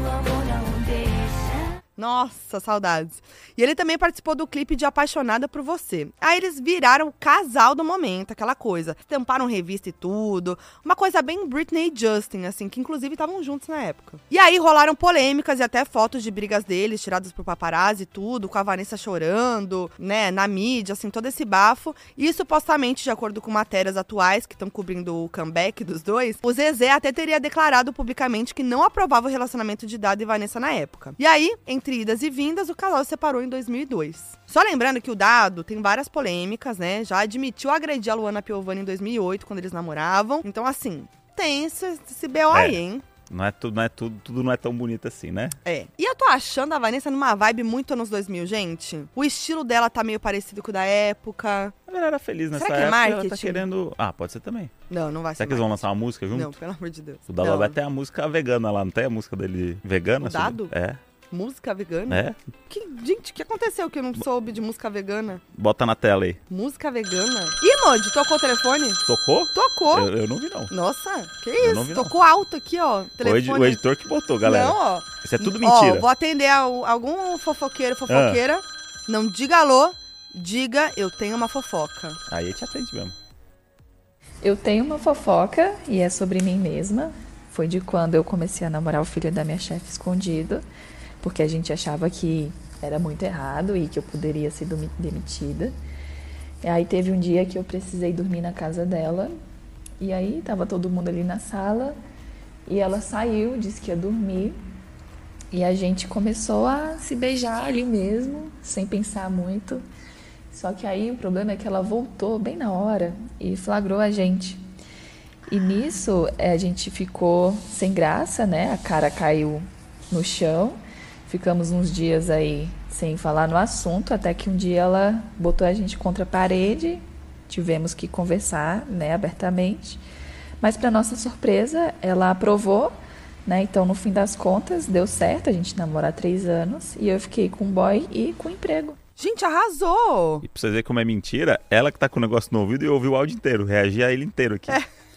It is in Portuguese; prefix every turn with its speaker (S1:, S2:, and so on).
S1: Nossa, saudades. E ele também participou do clipe de Apaixonada por Você. Aí eles viraram o casal do momento, aquela coisa. Estamparam revista e tudo. Uma coisa bem Britney e Justin, assim, que inclusive estavam juntos na época. E aí rolaram polêmicas e até fotos de brigas deles, tiradas por paparazzi e tudo, com a Vanessa chorando, né, na mídia, assim, todo esse bafo. E supostamente, de acordo com matérias atuais que estão cobrindo o comeback dos dois, o Zezé até teria declarado publicamente que não aprovava o relacionamento de Dado e Vanessa na época. E aí, entre idas e vindas, o casal se separou em 2002. Só lembrando que o Dado tem várias polêmicas, né? Já admitiu agredir a Luana Piovani em 2008, quando eles namoravam. Então, assim, tem esse, esse BO aí,
S2: É.
S1: hein?
S2: Não é tudo, não é tudo, tudo não é tão bonito assim, né?
S1: É. E eu tô achando a Vanessa numa vibe muito anos 2000, gente. O estilo dela tá meio parecido com o da época.
S2: A galera era feliz nessa
S1: Será que é
S2: época. ela
S1: marketing?
S2: Tá querendo. Ah, pode ser também.
S1: Não, não vai ser.
S2: Será que eles vão lançar uma música junto?
S1: Não, pelo amor de Deus.
S2: O Dado
S1: Não.
S2: vai ter a música vegana lá, não tem a música dele vegana?
S1: O Dado?
S2: É,
S1: Música vegana?
S2: é.
S1: Que, gente, o que aconteceu que eu não soube de música vegana?
S2: Bota na tela aí.
S1: Música vegana? Ih, Modi, tocou o telefone?
S2: Tocou?
S1: Tocou.
S2: Eu, eu não vi, não.
S1: Nossa, que
S2: Eu não
S1: isso?
S2: vi, não.
S1: Tocou alto aqui, ó.
S2: Foi o edi- o
S1: Telefone. é-
S2: editor que botou, galera.
S1: Não, ó.
S2: Isso é tudo
S1: Ó,
S2: mentira. Ah.
S1: vou atender a o- algum fofoqueiro, fofoqueira. Não diga alô, diga eu tenho uma fofoca.
S2: Aí te atende mesmo.
S3: Eu tenho uma fofoca e é sobre mim mesma. Foi de quando eu comecei a namorar o filho da minha chefe escondido, porque a gente achava que era muito errado e que eu poderia ser demi- demitida. E aí teve um dia que eu precisei dormir na casa dela, e aí tava todo mundo ali na sala, e ela saiu, disse que ia dormir, e a gente começou a se beijar ali mesmo, sem pensar muito. Só que aí o problema é que ela voltou bem na hora e flagrou a gente. E nisso eh, a gente ficou sem graça, né? A cara caiu no chão. Ficamos uns dias aí sem falar no assunto, até que um dia ela botou a gente contra a parede. Tivemos que conversar, né, abertamente. Mas para nossa surpresa, ela aprovou, né? Então, no fim das contas, deu certo. A gente namora há três anos e eu fiquei com um boy e com emprego.
S1: Gente, arrasou!
S2: E pra vocês verem como é mentira, ela que tá com o negócio no ouvido e ouviu o áudio inteiro. Reagir a ele inteiro aqui.
S1: É.